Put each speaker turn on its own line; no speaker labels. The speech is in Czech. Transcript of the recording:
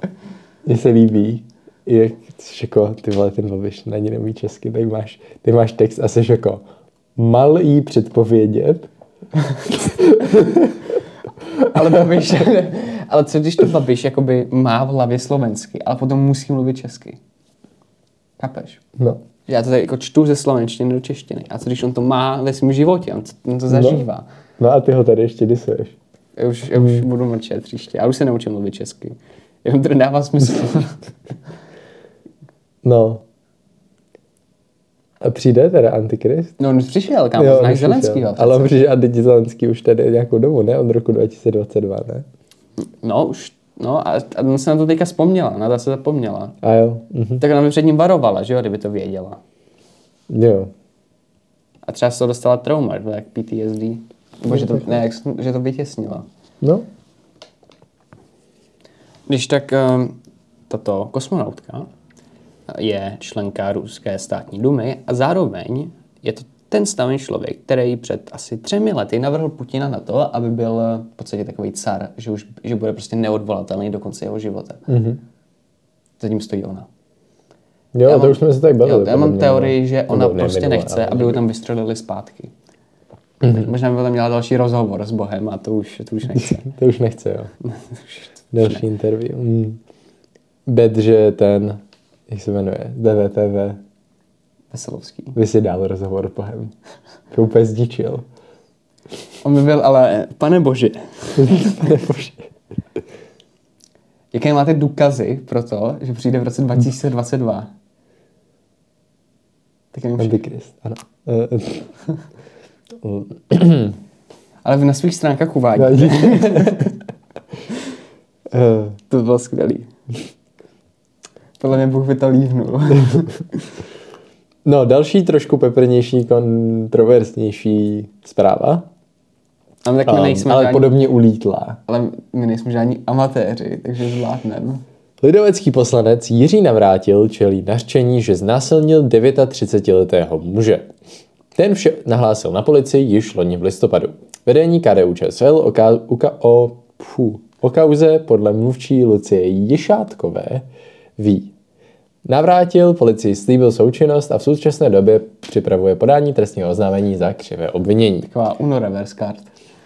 Mně se líbí, jak jako, ty vole, ten Babiš ani neumí česky, tak máš, ty máš text a jsi jako, mal jí předpovědět,
Ale Babiš, ale co když to Babiš jakoby má v hlavě slovensky, ale potom musí mluvit česky? Chápeš?
no,
Já to tady jako čtu ze slovenštiny do češtiny. A co když on to má ve svém životě, on to, on to zažívá.
no a ty ho tady ještě disuješ.
Já už, já už budu mlčet příště. Já už se neučím mluvit česky. Jenom to dává smysl.
No. A přijde teda Antikrist?
No on už přišel, kam znáš
nepřišel.
Zelenskýho.
Ale on přišel a teď Zelenský už tady nějakou dobu, ne? Od roku 2022, ne?
No už, no a, a on se na to teďka vzpomněla, na to se zapomněla.
A jo. Mhm.
Tak ona by před ním varovala, že jo, kdyby to věděla.
Jo.
A třeba se to dostala trauma, že jak PTSD. Nebo že to, ne, jak, že to vytěsnila.
No.
Když tak um, tato kosmonautka je členka ruské státní dumy a zároveň je to ten stavný člověk, který před asi třemi lety navrhl Putina na to, aby byl v podstatě takový car, že, už, že bude prostě neodvolatelný do konce jeho života.
Mhm.
Zatím stojí ona.
Jo,
Já
to
mám-
už jsme se tady bavili.
Jo, já mám
mě,
teorii,
no.
že ona
ne
prostě
minule,
nechce, aby ho tam vystřelili zpátky.
Mhm.
Možná by tam měla další rozhovor s Bohem a to už, to už nechce.
To už nechce, jo. Další interview. Mm. Bet, že ten, jak se jmenuje, DVTV,
Veselovský.
by si dal rozhovor pohem. To úplně zdičil.
On by byl ale, pane bože,
Pane bože.
jaké máte důkazy pro to, že přijde v roce 2022? Tak nevím,
Antikrist, ano.
Ale vy na svých stránkách uvádí.
Eh,
To bylo skvělý. Podle mě Bůh by to líhnul.
No, další trošku peprnější, kontroverznější zpráva.
Ale tak my
Um,
nejsme
ale
žádní,
podobně ulítlá.
ale my nejsme žádní amatéři, takže zvládneme.
Lidovecký poslanec Jiří Navrátil čelí nařčení, že znásilnil 39-letého muže. Ten vše nahlásil na policii již loni v listopadu. Vedení KDU ČSL o, ka- uka- o, pfu, o kauze podle mluvčí Lucie Jišátkové ví. Navrátil policii slíbil součinnost a v současné době připravuje podání trestního oznámení za křivé obvinění.
Taková Uno reverse card.